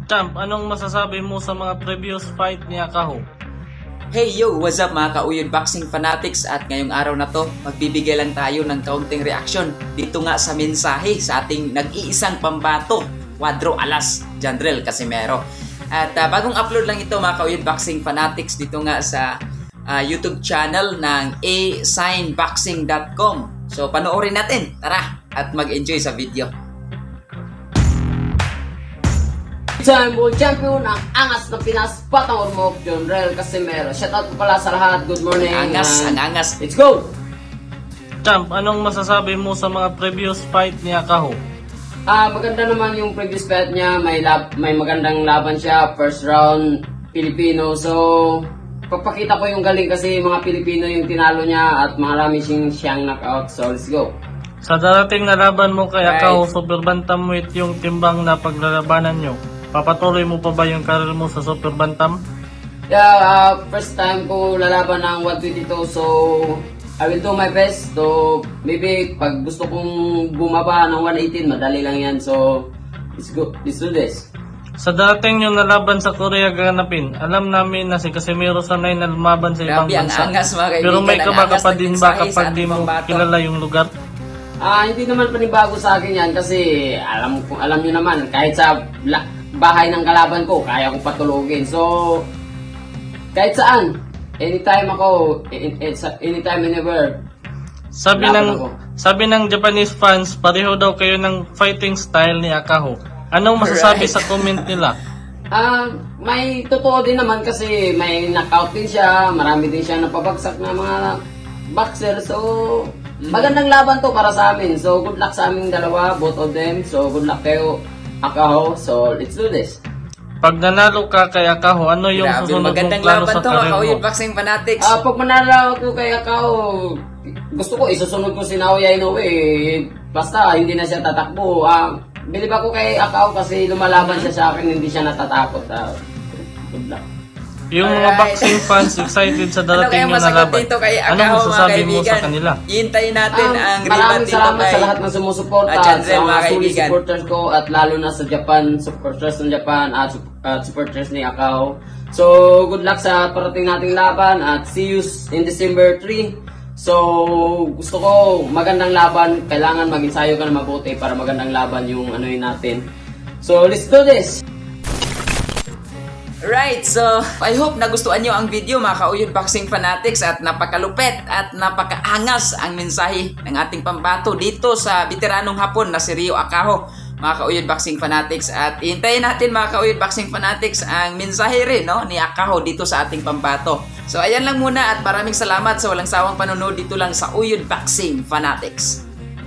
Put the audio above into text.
Champ, anong masasabi mo sa mga previous fight ni Akaho? Hey yo, what's up mga kauyod boxing fanatics at ngayong araw na to, magbibigay lang tayo ng counting reaction dito nga sa mensahe sa ating nag-iisang pambato, Cuadro Alas, Jandrel Casimero. At ah, bagong upload lang ito mga kauyod boxing fanatics dito nga sa ah, YouTube channel ng asignboxing.com. So panoorin natin, tara at mag-enjoy sa video. Time World Champion ang angas na Pinas Batang Ormoc John Rel Casimero. Shoutout po pala sa lahat. Good morning. Angas, and ang angas. Let's go! Champ, anong masasabi mo sa mga previous fight ni Akaho? Ah, maganda naman yung previous fight niya. May lab, may magandang laban siya. First round Filipino. So, papakita ko yung galing kasi mga Pilipino yung tinalo niya at marami siyang siyang knockout. So, let's go. Sa darating na laban mo kay Right. Akaho, super bantamweight yung timbang na paglalabanan nyo. Papatuloy mo pa ba yung karir mo sa super bantam? Yeah, uh, first time ko lalaban ng 122 so I will do my best. So maybe pag gusto kong bumaba ng 118, madali lang yan. So let's go. Let's do this. Sa darating nyo na laban sa Korea gaganapin, alam namin na si Casimiro sanay na lumaban sa ibang Grabe, ang bansa. angas mga kaibigan. Pero may ang kabaka pa ng din ba mensahe sa kapag di ating mo pambato. kilala yung lugar? Ah, hindi naman panibago sa akin yan kasi alam ko alam niyo naman kahit sa la- bahay ng kalaban ko, kaya ko patulogin. So kahit saan, anytime ako, in- in- sa- anytime anywhere, Sabi Laban ng ako. sabi ng Japanese fans, pareho daw kayo ng fighting style ni Akaho. Anong masasabi Right. sa comment nila? Ah, may totoo din naman kasi may knockout din siya, marami din siya napabagsak na mga boxer. So, magandang laban to para sa amin. So, good luck sa aming dalawa, both of them. So, good luck kayo, Akaho. So, let's do this. Pag nanalo ka kay Akaho, ano yung Grabe, susunod mong magandang plano laban sa to mga karir kauyod mo? boxing fanatics. Ah, pag manalo ko kay Akaho, gusto ko isusunod ko si Naoya Inoue. Basta hindi na siya tatakbo. Ah, bilib ako kay Akaho kasi lumalaban siya sa akin, hindi siya natatakot. Ah, good luck. Yung mga Alright. boxing fans excited sa ano darating nyo na masagot laban. dito kay Ano Akaw mga masasabi mo kaibigan? sa kanila? Hintayin natin Um, ang rematch maraming dito salamat kay sa lahat ng sumusuporta Ah, at Chancel, sa mga mga solid kaibigan. supporters ko at lalo na sa Japan, supporters ng Japan at, sup- at supporters ni Akao. So, good luck sa parating nating laban at see you in December 3. So, gusto ko magandang laban. Kailangan mag-ensayo ka na mabuti para magandang laban yung ano yun natin. So, let's do this! Right, so I hope nagustuhan nyo ang video mga kauyod boxing fanatics at napakalupet at napakaangas ang mensahe ng ating pambato dito sa veteranong hapon na si Rio Akaho mga kauyod boxing fanatics at hintayin natin mga kauyod boxing fanatics ang mensahe rin no, ni Akaho dito sa ating pambato. So ayan lang muna at maraming salamat sa walang sawang panonood dito lang sa Uyod Boxing Fanatics.